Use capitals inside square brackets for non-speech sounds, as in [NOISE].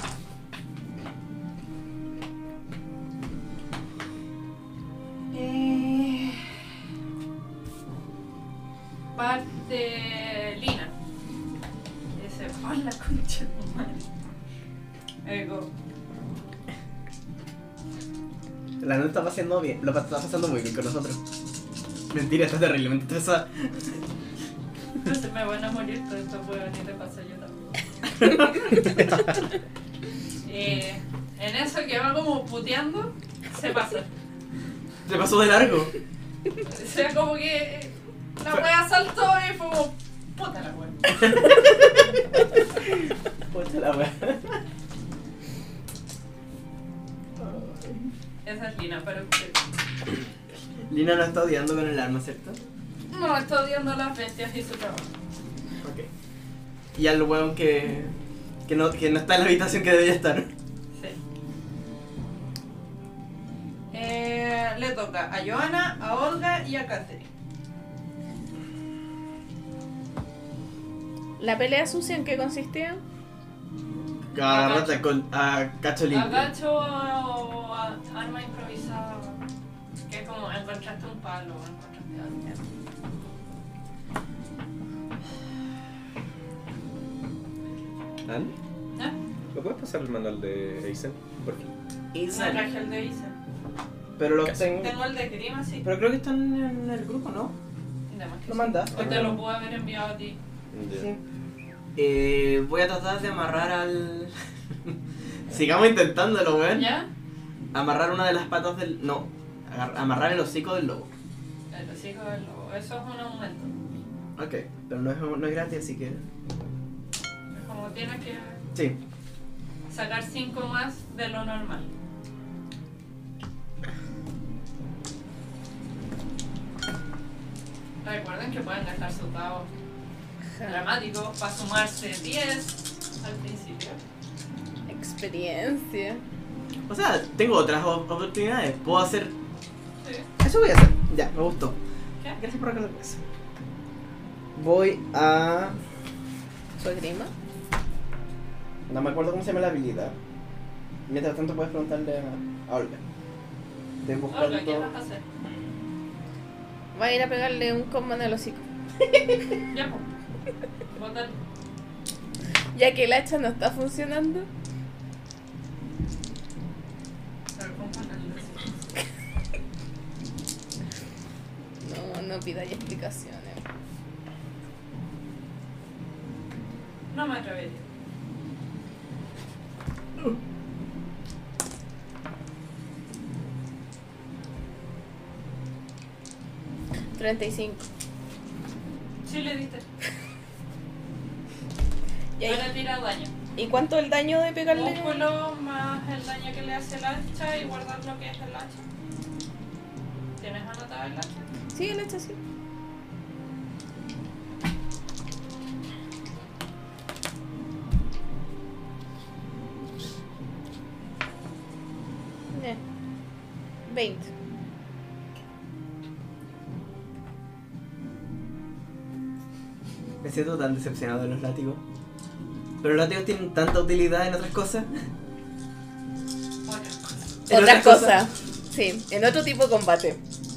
Eh, Parte Lina. [LAUGHS] Ego. La neta está pasando bien, lo pa- está pasando muy bien con nosotros. Mentira, está terriblemente estresada. Entonces me van a morir todos estos huevones de paso yo también. Eh, en eso que va como puteando, se pasa. Te pasó de largo. O sea, como que eh, la wea saltó y fue como, puta la wea. Puta la wea. Esa es Lina para usted. Lina no está odiando con el arma, ¿cierto? No, está odiando a las bestias y su trabajo. Ok. Y al weón que. que no, que no está en la habitación que debería estar. Sí. Eh, le toca a Joana, a Olga y a Catherine. La pelea sucia en qué consistía. Agárrate a, col- a Cacho Limpio. Agacho o a- arma improvisada. Que es como encontraste un palo, encontraste algo. ¿An? ¿Eh? ¿Me puedes pasar el manual de Eisen? Por fin. Y No sale. traje el de Isa. Pero lo Casi. tengo. Tengo el de Grima, sí. Pero creo que están en el grupo, ¿no? De más que Lo sí. mandaste. O te lo puedo haber enviado a ti. Ya. Sí. Eh, voy a tratar de amarrar al. [LAUGHS] Sigamos intentándolo, weón. ¿Ya? Amarrar una de las patas del. No. agar- Amarrar el hocico del lobo. El hocico del lobo. Eso es un aumento. Ok. Pero no es, no es gratis, así que. Como tienes que Sí. sacar 5 más de lo normal. Recuerden que pueden gastar su pavo dramático para sumarse 10 al principio. Experiencia. O sea, tengo otras o- oportunidades. Puedo hacer. Sí. Eso voy a hacer. Ya, me gustó. ¿Qué? Gracias por recordar eso. Voy a. ¿Fue grima? No me acuerdo cómo se llama la habilidad. Mientras tanto puedes preguntarle a, a Olga. Estoy Olga, ¿qué vas a hacer? Va a ir a pegarle un combo en el hocico. Ya, pues. Votar. Ya que el hacha no está funcionando. Pero compran el- No, no pidáis explicaciones. No me atrevería. ¿35? Sí le diste. ¿Y, ahí- Ahora tira daño. ¿y cuánto el daño de pegarle? Músculo más el daño que le hace el hacha y guardar lo que es el hacha. ¿Tienes anotado el hacha? Sí, el hacha sí. Eh, 20. Me siento tan decepcionado de los látigos. Pero los látigos tienen tanta utilidad en otras cosas. Otra cosa. En Otra otras cosa. Sí, en otro tipo de combate.